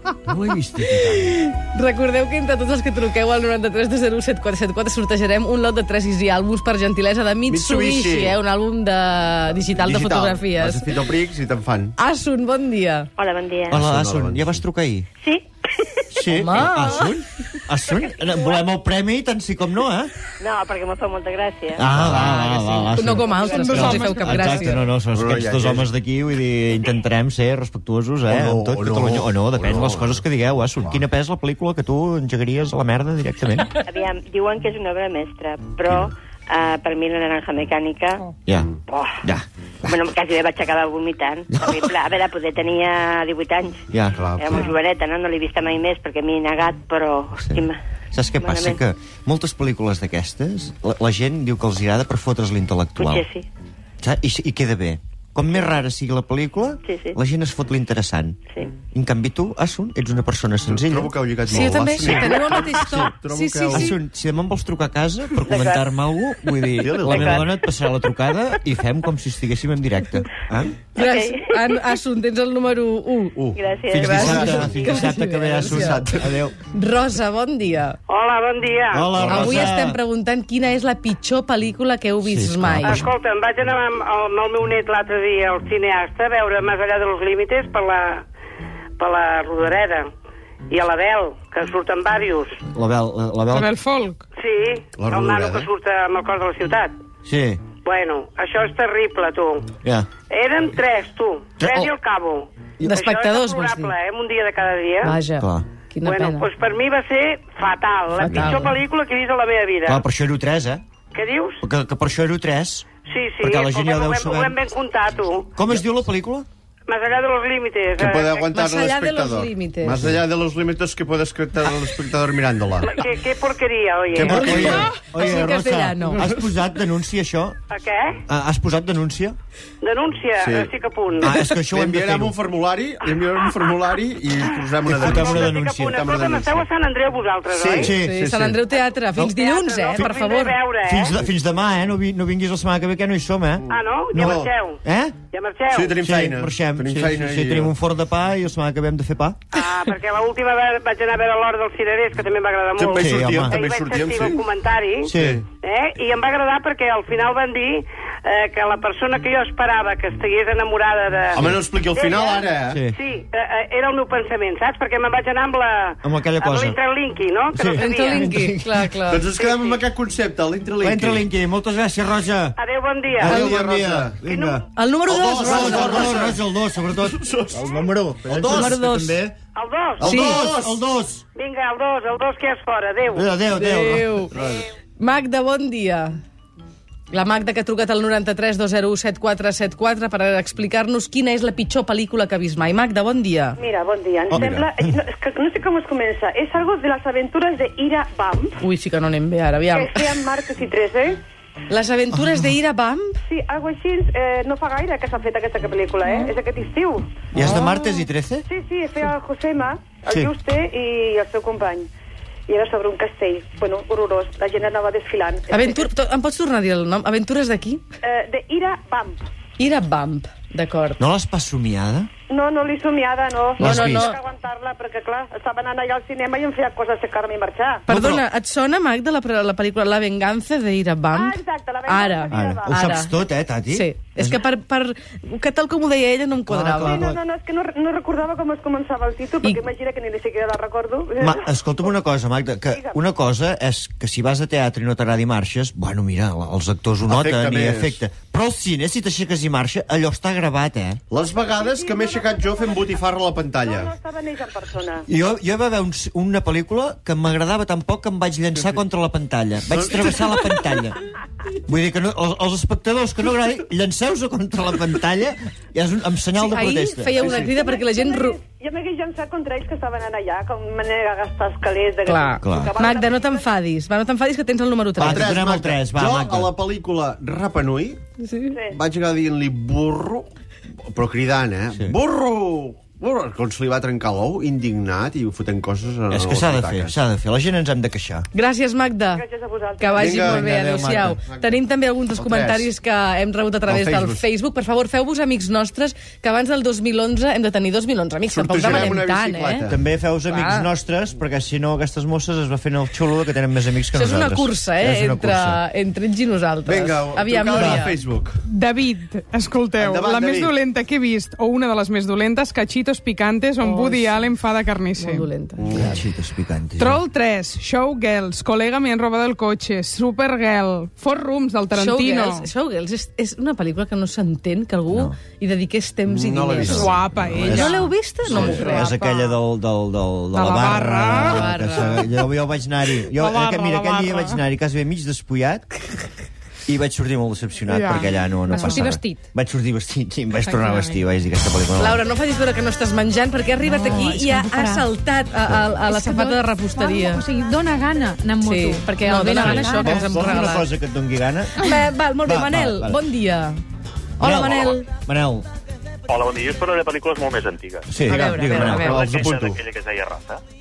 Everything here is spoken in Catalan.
no l'he vist. Titanic. Recordeu que entre tots els que truqueu al 93 201 7474 sortejarem un lot de 3 Easy àlbums per gentilesa de Mitsubishi, Mitsubishi. eh? un àlbum de... digital, de fotografies. Has fet el Prix i te'n fan. Asun, bon dia. Hola, bon dia. Hola, Hola, Asun, bon ja vas trucar ahir? Sí? Sí, Home. Asun. Asun, volem el premi tant sí com no, eh? No, perquè m'ho fa molta gràcia. Ah, va, va, va, va No com altres, que no els hi feu cap Exacte, gràcia. no, no, són No, no, aquests ja, dos ja. homes d'aquí, vull dir, intentarem ser respectuosos, eh, O no, amb tot o no, Catalunya. O no, depèn o no. de les coses que digueu, eh, Asun. Quina pes la pel·lícula que tu engegaries a la merda directament? Aviam, diuen que és una obra mestra, però uh, per mi la naranja mecànica... Ja, Oh. ja, Bueno, quasi bé vaig acabar vomitant. Terrible. A veure, poder tenia 18 anys. ja. Clar. Era molt joveneta, no? No l'he vista mai més perquè m'he negat, però... Sí. Hòstima. Saps què passa? Que Malament. moltes pel·lícules d'aquestes, la, la gent diu que els agrada per fotre's l'intel·lectual. Potser sí. Saps? I, I queda bé. Com més rara sigui la pel·lícula, Sí, sí. la gent es fot l'interessant. Sí. En canvi, tu, Asun, ets una persona senzilla. Trobo que heu lligat Sí, molt. jo també, Vas, sí, Núria. teniu el mateix to. trobo Sí, que sí, ho- sí. Asun, Ah, si demà em vols trucar a casa per comentar-me alguna cosa, vull dir, la D'acord. meva dona et passarà la trucada i fem com si estiguéssim en directe. Eh? Gràcies. An- Asun, tens el número 1. Uh, Gràcies. Fins gràcies. dissabte, fins Que dissabte vagi que ve bé, Asun. Adéu. Rosa, bon dia. Hola, bon dia. Ah. Hola, Rosa. Avui estem preguntant quina és la pitjor pel·lícula que heu Sí, vist mai. esclar. Escolta, em vaig anar amb, amb el meu net l'altre dia al cineasta a veure Més allà dels límites per la, per la Rodareda i a l'Abel, que surten diversos. L'Abel, l'Abel... Abel Folk. Sí, La el nano Rodoreda? que surt amb el cor de la ciutat. Sí, Bueno, això és terrible, tu. ja. Érem tres, tu. Tres Oh. i al cabo. D'espectadors, Això vols és dir? deplorable, eh? amb Un dia de cada dia. Vaja, Clar. quina bueno, pena. doncs per mi va ser fatal. La Fatal. pitjor pel·lícula que he vist a la meva vida. Clar, per això era 3, eh? Què dius? Que, que per això era 3. Sí, sí. Perquè la gent ja escolta, deu ho hem, saber. Ho hem ben comptat, tu. Com es diu la pel·lícula? Más allá de los límites. Que puede eh, aguantar Más el allá de los espectador. límites. Más allá de los límites que puede escuchar el espectador mirándola. Qué, qué porquería, oye. Qué porqueria. Oye, Així en oye castellano. Rosa, has posat denúncia, això? A què? Ah, Has posat denúncia? Denúncia, Sí. sí. estic a punt. Ah, és que això ho hem de Enviarem fer-ho. un formulari, enviarem un formulari i posarem una I fotem una denúncia. denúncia. Fotem Una una cosa, denúncia. esteu a Sant Andreu vosaltres, Sí, oi? sí, Sí, sí. Sant Andreu Teatre. Fins dilluns, eh, per Fins favor. a veure, eh? Fins, de, fins demà, eh? No, vi, no vinguis la setmana que ve, que no hi som, eh? Ah, no? No. Ja marxeu? Eh? Ja marxeu? Sí, tenim sí, feina. marxem. Tenim sí, feina sí, sí, i- tenim un forn de pa i la setmana que ve hem de fer pa. Ah, perquè l'última ve- vaig anar a veure l'Hora dels Cirerers, que també em va agradar molt. També hi Sí, sortíem, home. Ahir també hi vaig sortíem, sentir el sí. comentari, Sí. eh? i em va agradar perquè al final van dir eh, que la persona que jo esperava que estigués enamorada de... Home, no expliqui el d'ella, final, ara. eh? Sí. Sí, eh, eh, era el meu pensament, saps? Perquè me'n vaig anar amb la... Amb aquella cosa. Amb l'intralinqui, no? Que Sí. no sabia. Entrelinqui, clar, clar. Doncs ens quedem amb aquest concepte, l'intralinqui. Entra, Linky. Moltes gràcies, Rosa. Adéu, bon dia. Adéu, Adéu, bon Rosa. dia. Vinga. El número 2, Rosa, Rosa. Rosa, Rosa, Rosa, el dos, sobretot. El número. El dos. eh, Número dos. També. El dos? El Sí. dos, el dos. Vinga, el dos, el dos que és fora. Adéu. Adéu, adéu. adéu. Adéu. Magda, bon dia. La Magda que ha trucat al 93 201 7474 per explicar-nos quina és la pitjor pel·lícula que ha vist mai. Magda, bon dia. Mira, bon dia. Em Oh, sembla... eh, No, es que no sé com es comença. És algo de les aventures de Ira Bump, Ui, sí que no anem bé ara, aviam. que feien Marcos i Trece. Les aventures d'Ira Bamp? eh? Sí, algo així. Eh, no fa gaire que s'ha fet aquesta pel·lícula, eh? És aquest estiu. I és de martes i 13? Sí, sí, es feia el Josema, el Sí. sí. Juste i el seu company. I era sobre un castell, bueno, horrorós. La gent anava desfilant. Aventur... to- Em pots tornar a dir el nom? Aventures d'aquí? Eh, de Ira Bump. Ira Bamp, d'acord. No l'has pas somiada? No, no l'he somiada, no. No, no, no. Vaig aguantar-la, perquè, clar, estava anant allà al cinema i em feia coses secar-me i marxar. Perdona, et sona, Magda, la, pre- la pel·lícula La venganza d'Ira Bamp? Ah, exacte, La venganza Ara. d'Ira Ara. Bamp. Ho Ara. saps tot, eh, Tati? Sí, és que per, per... que tal com ho deia ella no em quadrava. Ah, clar, Sí, no, no, no, és que no, no recordava com es començava el títol, I- perquè imagina que ni siquiera la recordo. Ma, escolta'm una cosa, Magda, que Digue'm. una cosa és que si vas a teatre i no t'agradi marxes, bueno, mira, la- els actors ho Afecta noten i més. afecta. Però al cine, si t'aixeques i marxa, allò està gravat, eh? Les vegades que m'he aixecat jo fent botifarra a la pantalla. No, no estava neix en persona. Jo, jo hi va haver un, una pel·lícula que m'agradava tan poc que em vaig llançar contra la pantalla. Vaig travessar la pantalla. Vull dir que no, els, els espectadors que no agradi, llanceu-se contra la pantalla i és un, amb senyal de Ahir protesta. feia una crida perquè la gent... Jo ru- m'hagués- Jo m'hagués llançat contra ells que estaven anant allà, com manera de gastar els calés. De... Clar. Clar. que van- Magda, no t'enfadis. Va, no t'enfadis que tens el número Va, 3. tres, donem el tres, va, jo Magda. a la pel·lícula Rapa Nui Sí. Sí. vaig acabar dient-li burro, però cridant, eh? Sí. Burro! Burro! Com se li va trencar l'ou, indignat, i fotent coses a És que s'ha de fer, s'ha de fer. La gent ens hem de queixar. Gràcies, Magda. Gràcies a vosaltres. Que vagi Vinga, molt bé, vinga, adéu, adéu-siau. Magda. Magda. Tenim també alguns dels El comentaris que hem rebut a través Al del Facebook. Facebook. Per favor, feu-vos amics nostres, que abans del 2011 hem de tenir 2.011 amics. Tampoc Sortejarem demanem una tant, bicicleta. eh? També feus amics Clar. nostres, perquè si no aquestes mosses es va fent el xulo que tenen més amics que Això és una nosaltres. cursa, eh? És una Entre, cursa. entre ells i nosaltres. Vinga, Aviam, trucada a Núria. Facebook. David, escolteu, Endavant, la David. més dolenta que he vist, o una de les més dolentes, Cachitos Picantes, on Woody Allen fa de carnisser. Molt dolenta. Xites picantes. Troll 3, Showgirls, Colega me han robado el coche, Supergirl, Four Rooms del Tarantino. Showgirls, Showgirls és, és una pel·lícula que no s'entén que algú no. hi dediqués temps i No l'he diners. vist. Guapa, ella. No l'heu vista? No m'ho crec. És aquella del, del, del, de, la, la barra. barra. La que barra. s'ha- Jo, jo vaig anar-hi. Jo, La barra, aquell- mira, la aquell dia barra. vaig anar-hi quasi bé mig despullat i vaig sortir molt decepcionat Ja. perquè allà no, no Vas passa sortir res. vestit. Vaig sortir vestit, sí, em vaig tornar a vestir, vaig dir aquesta pel·lícula. no. Laura, no facis veure que no estàs menjant, perquè ha arribat no, aquí i ha, ha saltat a, a, a la És que safata de dona- reposteria. O sigui, dona gana anar amb moto. Sí. Perquè No, el vent dona a la gana això, que cara. ens hem Vols dir una regalat. cosa que et doni gana? Va, val, molt bé, Va, Manel, va, va. bon dia. Hola, Manel. Manel, Hola, bon dia. Jo us parlaré de pel·lícules molt més antigues. sí, A veure, digue'm, a veure, a Manel, veure. els Aquella apunto. d'aquella que es deia Raza.